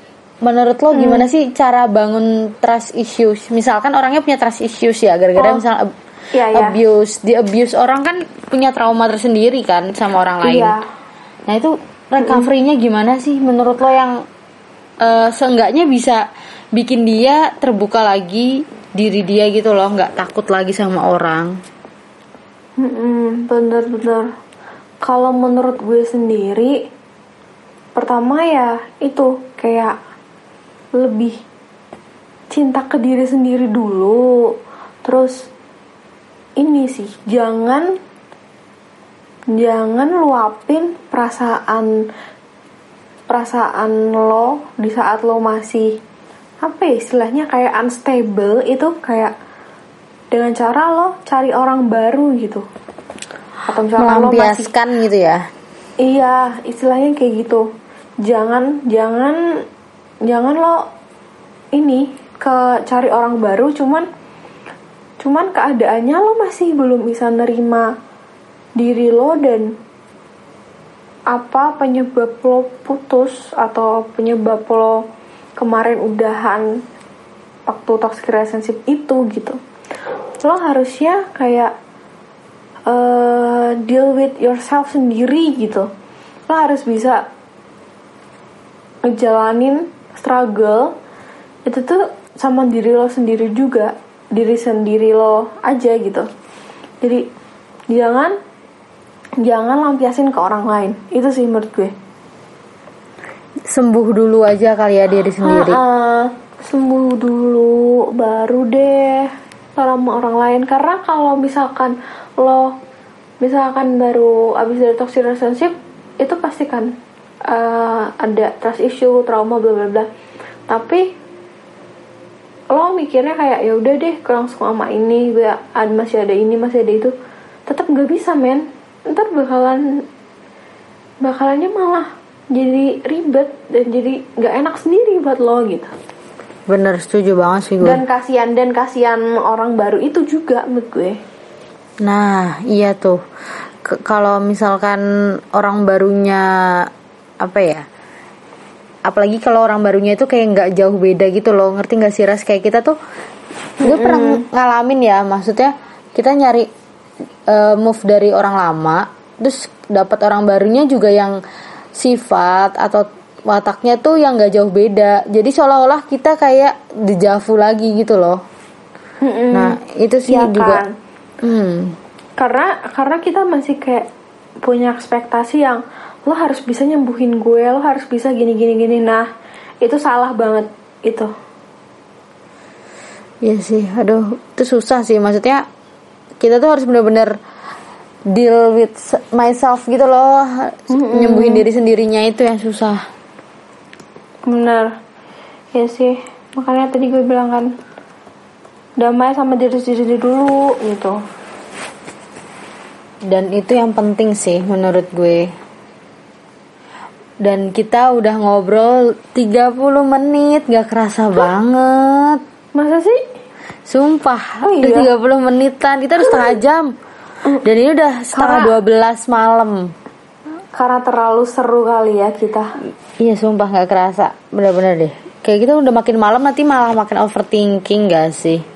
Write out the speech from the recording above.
menurut lo gimana sih cara bangun trust issues? Misalkan orangnya punya trust issues ya gara-gara Oh, misal ab- iya, iya. abuse di abuse orang kan punya trauma tersendiri kan sama orang lain. Iya. Nah itu recovery-nya gimana sih menurut lo yang eh, seenggaknya bisa bikin dia terbuka lagi diri dia gitu loh, nggak takut lagi sama orang. Bener-bener. Kalau menurut gue sendiri, pertama ya itu kayak lebih cinta ke diri sendiri dulu. Terus ini sih jangan jangan luapin perasaan perasaan lo di saat lo masih apa ya istilahnya kayak unstable itu kayak dengan cara lo cari orang baru gitu atau misalkan lo masih gitu ya. iya istilahnya kayak gitu jangan jangan jangan lo ini ke cari orang baru cuman cuman keadaannya lo masih belum bisa nerima diri lo dan apa penyebab lo putus atau penyebab lo kemarin udahan waktu toxic relationship itu gitu. Lo harusnya kayak eh, deal with yourself sendiri gitu. Lo harus bisa ngejalanin struggle itu tuh sama diri lo sendiri juga diri sendiri lo aja gitu. Jadi jangan jangan lampiasin ke orang lain. Itu sih menurut gue. Sembuh dulu aja kali ya diri sendiri. Ha-ha, sembuh dulu baru deh sama orang lain. Karena kalau misalkan lo misalkan baru abis dari toxic relationship itu pasti kan eh, ada trust issue trauma bla bla bla. Tapi lo mikirnya kayak ya udah deh langsung sama ini gue masih ada ini masih ada itu. Tetap nggak bisa men ntar bakalan bakalannya malah jadi ribet dan jadi nggak enak sendiri buat lo gitu Bener setuju banget sih gue. dan kasihan dan kasihan orang baru itu juga menurut gue Nah, iya tuh. Kalau misalkan orang barunya apa ya? Apalagi kalau orang barunya itu kayak nggak jauh beda gitu loh. Ngerti nggak sih ras kayak kita tuh gue pernah ngalamin ya, maksudnya kita nyari eh, move dari orang lama, terus dapat orang barunya juga yang sifat atau wataknya tuh yang nggak jauh beda. Jadi seolah-olah kita kayak dejavu lagi gitu loh. Nah, itu sih Iya juga kan? Hmm. karena karena kita masih kayak punya ekspektasi yang lo harus bisa nyembuhin gue lo harus bisa gini gini gini nah itu salah banget itu Iya sih, aduh, itu susah sih. Maksudnya kita tuh harus bener-bener deal with myself gitu loh, nyembuhin diri sendirinya itu yang susah. bener. Ya sih. Makanya tadi gue bilang kan damai sama diri sendiri dulu gitu. Dan itu yang penting sih menurut gue. Dan kita udah ngobrol 30 menit, gak kerasa banget. masa sih Sumpah, Oh udah iya? 30 menitan, kita udah setengah jam. Dan ini udah setengah 12 malam. karena terlalu seru kali ya kita Iya sumpah gak kerasa, bener-bener deh. Kayak kita udah makin malam nanti malah makin overthinking gak sih?